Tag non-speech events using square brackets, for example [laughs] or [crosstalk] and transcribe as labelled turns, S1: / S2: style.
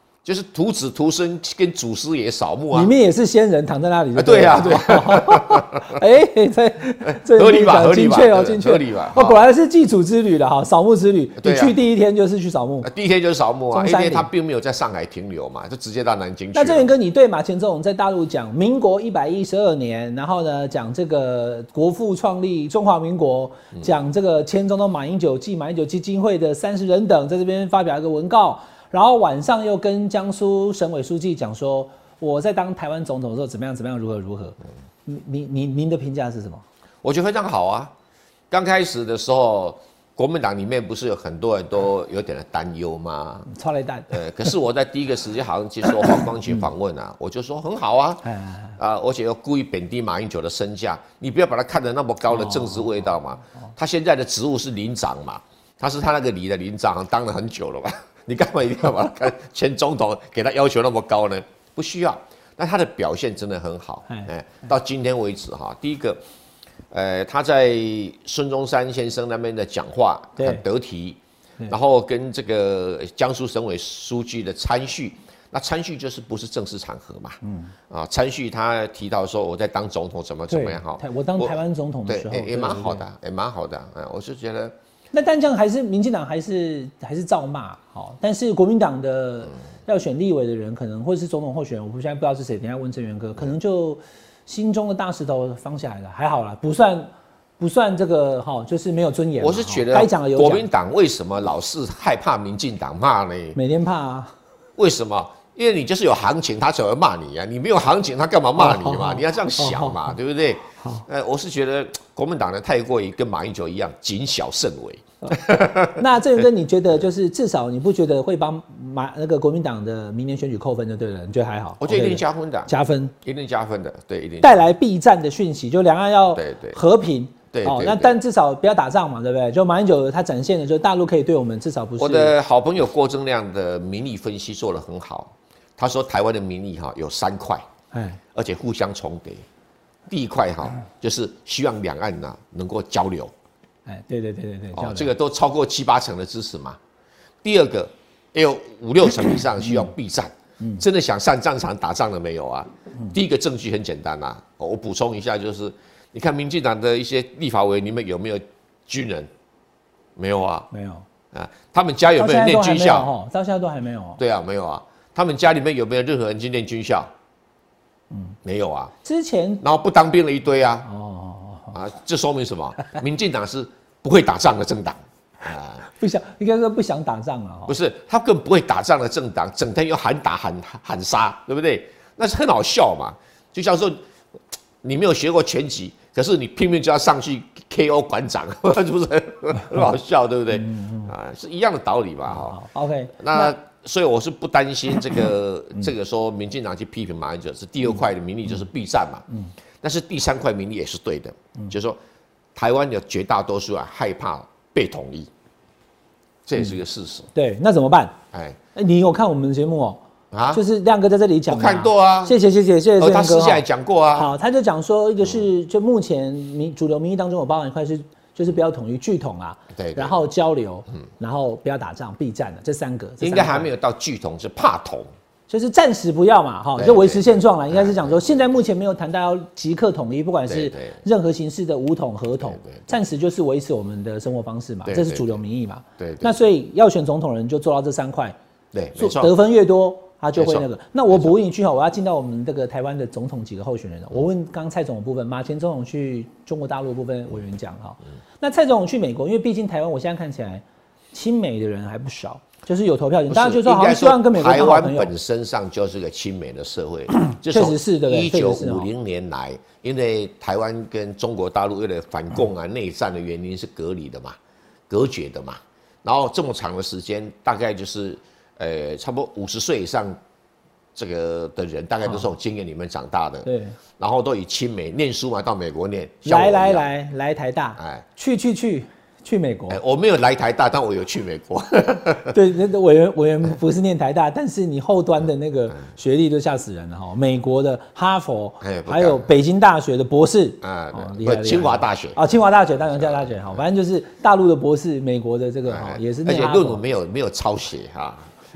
S1: 就是徒子徒孙跟祖师爷扫墓啊
S2: 里。面也是仙人躺在那里就了
S1: 啊对啊，
S2: 哎， [laughs] 这这
S1: 合理吧
S2: 讲
S1: 合理
S2: 精
S1: 吧
S2: 确哦，
S1: 对
S2: 精确
S1: 合理吧
S2: 哦，
S1: 好
S2: 果然是祭祖之旅了哈，扫墓之旅。
S1: 对
S2: 你
S1: 啊
S2: 去第一天就是去扫墓
S1: 啊，第一天就是扫墓啊，
S2: 中
S1: 因
S2: 山
S1: 为
S2: 陵
S1: 他并没有在上海停留嘛，就直接到南京去了。
S2: 那郑源哥，你对马前总统在大陆讲民国一百一十二年，然后呢讲这个国父创立中华民国，
S1: 嗯
S2: 讲这个前总统马英九暨马英九基金会的三十人等，在这边发表一个文告，然后晚上又跟江苏省委书记讲说我在当台湾总统的时候怎么样怎么样如何如何，
S1: 嗯
S2: 你你你您的评价是什么？
S1: 我觉得非常好啊。刚开始的时候，国民党里面不是有很多人都有点担忧吗？
S2: 超雷蛋，
S1: 呃，可是我在第一个时间好像接受黄光琴访问啊，我就说很好啊，
S2: 哎，
S1: 啊，而且要故意贬低马英九的身价，你不要把他看得那么高的政治味道嘛。他现在的职务是领长嘛，他是他那个里的领长，当了很久了吧？你干嘛 [laughs] 一定要把他看前总统给他要求那么高呢？不需要。那他的表现真的很好，
S2: 哎
S1: 哎，到今天为止哈，第一个，呃，他在孙中山先生那边的讲话
S2: 对
S1: 很得体
S2: 对，
S1: 然后跟这个呃江苏省委书记的参叙，那参叙就是不是正式场合嘛，嗯，啊，参叙他提到说我在当总统怎么怎么样哈
S2: 台，我当台湾总统的
S1: 对
S2: 时，候
S1: 也也蛮好。
S2: 对
S1: 的，也蛮好的，啊，我是觉得
S2: 那但这样还是民进党还是还是照骂好，但是国民党
S1: 嗯
S2: 的要选立委的人，可能或者是总统候选人，我不现在不知道是谁，等一下问郑源哥，可能就心中的大石头放下来了，还好啦，不算不算这个哈，就是没有尊严啦。
S1: 我是觉
S2: 哈该讲的
S1: 得
S2: 有
S1: 国
S2: 讲
S1: 民，党为什么老是害怕民进党骂呢？
S2: 每天怕啊，
S1: 为什么？因为你就是有行情，他才会骂你啊！你没有行情，他干嘛骂你
S2: 哦好
S1: 嘛？
S2: 好
S1: 你要这样想嘛，对不对？呃，我是觉得国民党的太过于跟马英九一样谨小慎微。
S2: 那郑源哥，你觉得就是至少你不觉得会帮马那个国民党的明年选举扣分哦就对了，你觉得还好？
S1: 我觉得一
S2: OK
S1: 定
S2: 的
S1: 加分的，啊
S2: 加分。
S1: 一定加分的，对，一定
S2: 带来避战的讯息，就两岸要
S1: 对对
S2: 和平。哦
S1: 对对
S2: 那
S1: 对
S2: 但至少不要打仗嘛，对不对？就马英九他展现的，就是大陆可以对我们至少不是。
S1: 我的好朋友郭正亮的民意分析做得很好，他说台湾的民意哈有三块，
S2: 哎，
S1: 而且互相重叠。第一块哈就是希望两岸呢、能够交流，
S2: 哎，对对对对对，
S1: 哦，这
S2: 个
S1: 个都超过七八成的支持嘛。第二个也有五六成以上需要避战，真的想上战场打仗了没有啊？第一个证据很简单呐、哦我补充一下，就是你看民进党的一些立法委员里面有没有军人？没有啊，
S2: 没有，
S1: 啊，他们家有
S2: 到
S1: 没
S2: 现在
S1: 有念
S2: 都还
S1: 军
S2: 没有
S1: 校？
S2: 哦，到现在都还没有哦。
S1: 对啊，没有啊。他们家里面有没有任何人去念军校？嗯，没有啊。
S2: 之前
S1: 然后不当兵了一堆啊，
S2: 哦哦，哦
S1: 啊，这说明什么？民进党是不会打仗的政党。
S2: 不想应该说不想打仗了哦哈
S1: 不。是，他更不会打仗的政党，整天又喊打喊喊杀，对不对？那是很好笑嘛。就像说，你没有学过拳击，可是你拼命就要上去 KO 馆长， [laughs] 是不是很好笑，对不
S2: 嗯
S1: 对？啊，是一样的道理嘛，哈。
S2: 好，OK，
S1: 那所以我是不担心这个
S2: 嗯
S1: 这个说民进党去批评马英九是第二块的民意就是避战嘛，嗯，但是第三块民意也是对的，
S2: 嗯
S1: 就是说台湾的绝大多数啊害怕被统一，这也是一个事实，
S2: 对，那怎么办？
S1: 哎。
S2: 哎，你有看我们的节目哦？
S1: 啊，
S2: 就是亮哥在这里讲
S1: 我
S2: 嘛，
S1: 看过啊
S2: 谢谢谢谢谢谢郑
S1: 哦，他
S2: 源哥
S1: 私
S2: 哦。
S1: 下也讲过啊，
S2: 好，他就讲说，一个
S1: 嗯
S2: 是就目前民主流民意当中有包含一块是就是不要统一拒统啊，
S1: 对对
S2: 然后交流，然后不要打仗避战的这三个，这
S1: 应
S2: 三个
S1: 该还没有到巨统，是怕统，
S2: 就是暂时不要嘛，哈，
S1: 对
S2: 就维持现状了。
S1: 对
S2: 应该是讲说，现在目前没有谈到要即刻统一，不管
S1: 对
S2: 是
S1: 对
S2: 任何形式的武统、合统
S1: 对对对，
S2: 暂时就是维持我们的生活方式嘛，
S1: 对
S2: 这是
S1: 对
S2: 主流民意嘛。
S1: 对对
S2: 那所以要选总统的人就做到这三块，
S1: 对，没
S2: 做得
S1: 错，
S2: 分越多，他就会
S1: 没错嗯
S2: 那个。那我补问一句哈，我要进到我们这个台湾的总统几个候选人了。哦我问刚刚蔡总的部分，马前总统去中国大陆的部分委员讲哈，
S1: 嗯
S2: 那蔡总统去美国，因为毕竟台湾我现在看起来亲美的人还不少，就是有投票权，
S1: 不
S2: 大家
S1: 是
S2: 就说好
S1: 应
S2: 像
S1: 该
S2: 希望跟美国
S1: 台
S2: 当好朋
S1: 湾
S2: 友。嗯
S1: 本身上就是个亲美的社会，
S2: 确实是对不对
S1: 一
S2: 确
S1: 九
S2: 实是哦
S1: 五零年来，因为台湾跟中国大陆为了反共啊、内战的原因是隔离的嘛，隔绝的嘛，然后这么长的时间，大概就是呃，差不多五十岁以上。这个的人大概都是从经验里面长大的，
S2: 对，
S1: 然后都以亲美念书嘛，到美国念。像我
S2: 来
S1: 一
S2: 来
S1: 样，
S2: 来来台大，
S1: 哎，
S2: 去去去去美国
S1: 哎、。我没有来台大，但我有去美国。 [laughs]
S2: 对，那个委员委员不是念台大，但是你后端的那
S1: 嗯
S2: 个学历都吓死人了哈。美国的哈佛
S1: 哎，不敢
S2: 还有北京大学的博士
S1: 啊
S2: 哦
S1: 对
S2: 厉害
S1: 不
S2: 厉害
S1: 清华大学
S2: 啊，清华大学、当然交大学哈，反正就是大陆的博士，美国的这个哈
S1: [laughs]
S2: 哦
S1: 哎
S2: 也是
S1: 而
S2: 念
S1: 且
S2: 哈
S1: 论文
S2: 佛。
S1: 没有没有抄写哈、